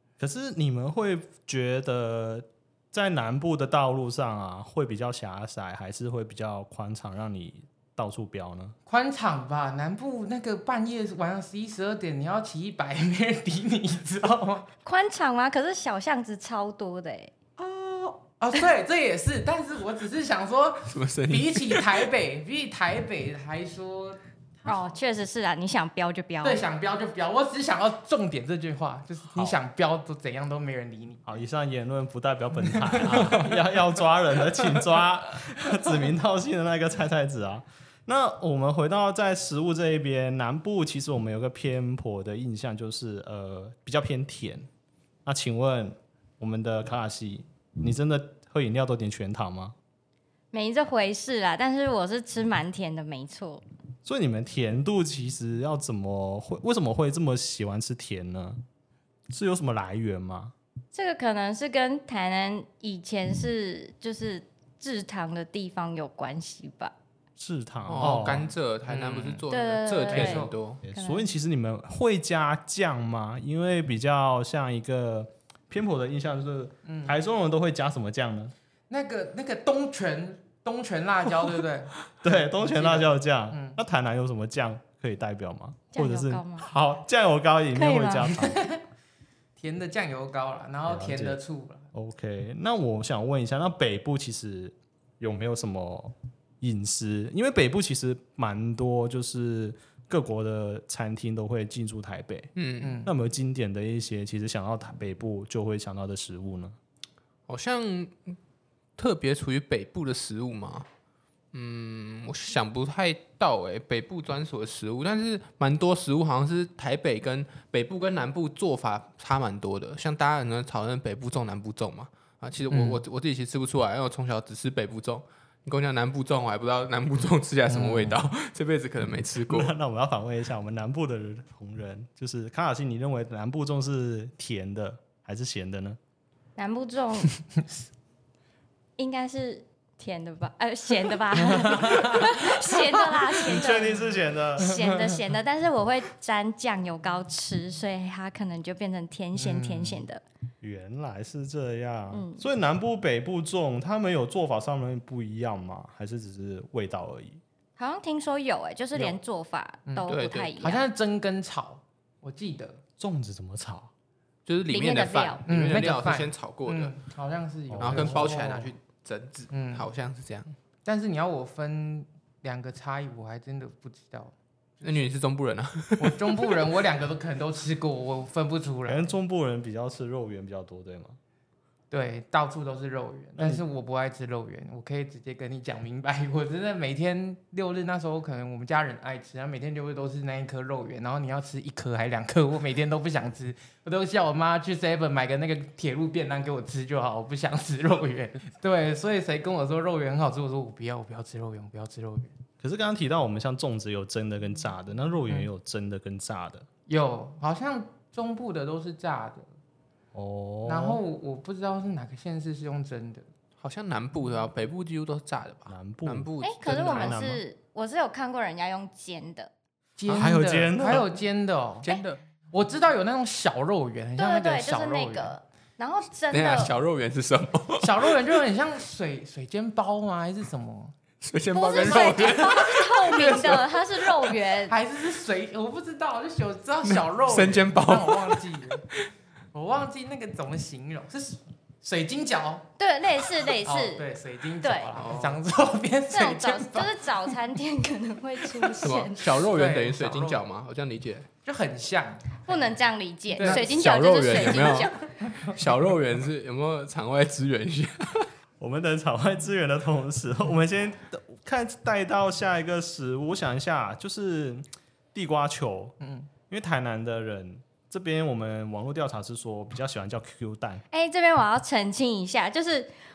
可是你们会觉得在南部的道路上啊，会比较狭窄，还是会比较宽敞，让你到处飙呢？宽敞吧，南部那个半夜晚上十一十二点，你要骑一百， 没人理你，你知道吗？宽敞啊吗？可是小巷子超多的哎， 啊，对，这也是，但是我只是想说， 什么声音？比起台北， 比起台北还说，哦，确实是啊，你想飙就飙。对，想飙就飙。我只想要重点这句话，就是好你想飙都怎样都没人理你。好，以上言论不代表本台啊， 要要抓人的请抓指名道姓的那个菜菜子啊。那我们回到在食物这一边，南部其实我们有个偏颇的印象，就是呃比较偏甜。那请问我们的卡卡西，你真的喝饮料都点全糖吗？没这回事啦，但是我是吃蛮甜的，没错。所以你们甜度其实要怎么会为什么会这么喜欢吃甜呢？是有什么来源吗？这个可能是跟台南以前是就是制糖的地方有关系吧。制糖哦，甘蔗，台南不是做那个嗯蔗对甜很多？对可能所以其实你们会加酱吗？因为比较像一个偏颇的印象，就是嗯，台中人都会加什么酱 呢？那个那个东泉东泉辣椒，对不 对？对，东泉辣椒酱。嗯那台南有什么酱可以代表吗？酱或油者是膏吗好酱油膏里面可以会吗加糖。甜的酱油膏啦，然后甜的醋啦。 OK，那我想问一下，那北部其实有没有什么饮食？因为北部其实蛮多，就是各国的餐厅都会进驻台北。嗯，嗯，那有没有经典的一些，其实想到台北部就会想到的食物呢？好像特别处于北部的食物嘛。嗯，我想不太到诶、北部专属的食物，但是蛮多食物好像是台北跟北部跟南部做法差蛮多的。像大家嗯可能讨论北部粽、南部粽嘛，啊，其实我、我我自己其实吃不出来，因为我从小只吃北部粽，你跟我讲南部粽，我 还不知道南部粽吃起来什么味道，嗯这辈子可能没吃过。那 那我要反问一下，我们南部的人同仁，就是康雅欣，你认为南部粽是甜的还是咸的呢？南部粽应该是甜的吧？呃，咸的吧？ 咸的啦，你咸确定的，是咸的？咸的咸的。但是我会沾酱油膏吃，所以它可能就变成甜咸甜咸的。原来是这样，嗯所以南部北部粽他们有做法上面不一样吗？还是只是味道而已？好像听说有哎、就是连做法都对不对太一样。好像是蒸跟炒，我记得，粽子怎么炒？就是里面的饭，里里面的料嗯面的那个料饭是先炒过的，嗯，好像是有，哦然后跟包起来拿去整制，嗯好像是这样。但是你要我分两个差异，我还真的不知道。 那你是中部人啊？我中部人，我两个都可能都吃过，我分不出可来。能中部人比较吃肉圆比较多，对吗？对，到处都是肉圆，但是我不爱吃肉圆，我可以直接跟你讲明白。我真的每天六日那时候，可能我们家人爱吃，然后每天六日都是那一颗肉圆，然后你要吃一颗还两颗，我每天都不想吃，我都叫我妈去 seven 买个那个铁路便当给我吃就好，我不想吃肉 圆。对，所以谁跟我说肉圆很好吃，我说我不要，我不要吃肉圆，我不要吃肉圆。可是刚刚提到我们像粽子有蒸的跟炸的，那肉圆也有蒸的跟炸的、有，好像中部的都是炸的，哦。然后我不知道是哪个县市是用蒸的。好像南部的啊，北部几乎都是炸的吧？南部南部哎、可是真的我还们难吗是，我是有看过人家用煎的，煎的啊还有煎的还有煎的哦！真的，我知道有那种小肉圆，很对像对个对，就小是肉那圆。个。然后真等一下的小肉圆是什么？ 小肉圆就有点像水水煎包吗？还是什么？水煎包不跟是肉水圆，煎包，是透明的，它是肉 圆。还是是水？我不知道，我就有知道小肉圆生煎包但我忘记了，我忘记那个怎么形容，是水晶饺，对，类似类似哦，对，水晶饺对啦，长之后变这水种煎早包就，是早餐店可能会出什么现，小肉圆对等于水晶小饺吗？我这样理解，就很像。不能这样理解对。水晶小饺就肉是圆水有晶没有饺，小肉圆是 有没有场外支援一下？我们等场外资源的同时， 我们先看带到下一个食物。我想一下，就是地瓜球，嗯，因为台南的人这边我们网络调查是说比较喜欢叫 QQ 蛋， 哎，这边我要澄清一下，就是